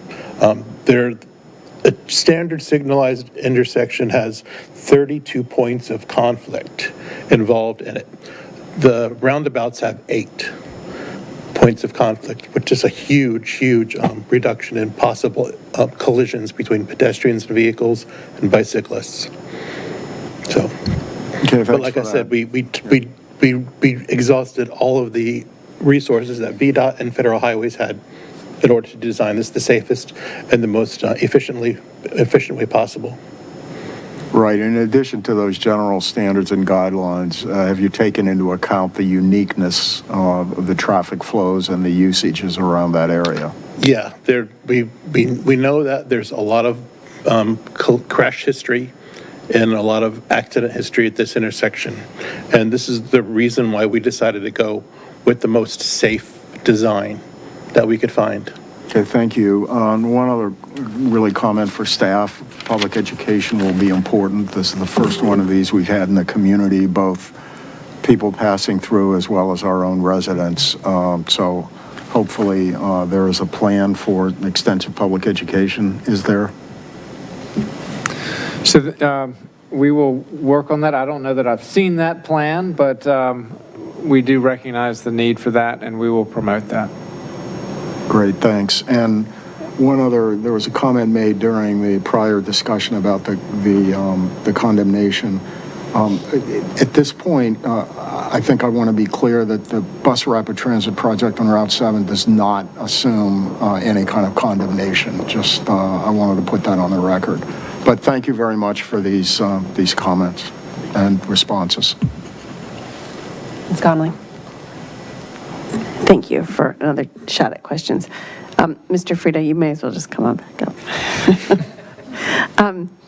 Um, There, a standard signalized intersection has 32 points of conflict involved in it. The roundabouts have eight points of conflict, which is a huge, huge um, reduction in possible uh, collisions between pedestrians and vehicles and bicyclists. So. Okay, But like I said, we, we, we, we we exhausted all of the resources that VDOT and federal highways had in order to design this the safest and the most uh, efficiently, efficient way possible. Right, in addition to those general standards and guidelines, uh, have you taken into account the uniqueness of the traffic flows and the usages around that area? Yeah, there, we, we, we know that there's a lot of um, cl- crash history and a lot of accident history at this intersection. And this is the reason why we decided to go with the most safe design that we could find. Okay, thank you. Uh, and One other really comment for staff, public education will be important. This is the first one of these we've had in the community, both people passing through as well as our own residents. Um, So hopefully, uh, there is a plan for extensive public education, is there? So th- um, we will work on that. I don't know that I've seen that plan, but um, we do recognize the need for that, and we will promote that. Great, thanks. And one other, there was a comment made during the prior discussion about the, the um, the condemnation. Um, At this point, uh, I think I want to be clear that the Bus Rapid Transit project on Route 7 does not assume uh, any kind of condemnation. Just, uh, I wanted to put that on the record. But thank you very much for these, um, these comments and responses. Ms. Conley? Thank you for another shot at questions. Um, Mr. Frida, you may as well just come on back up. Um,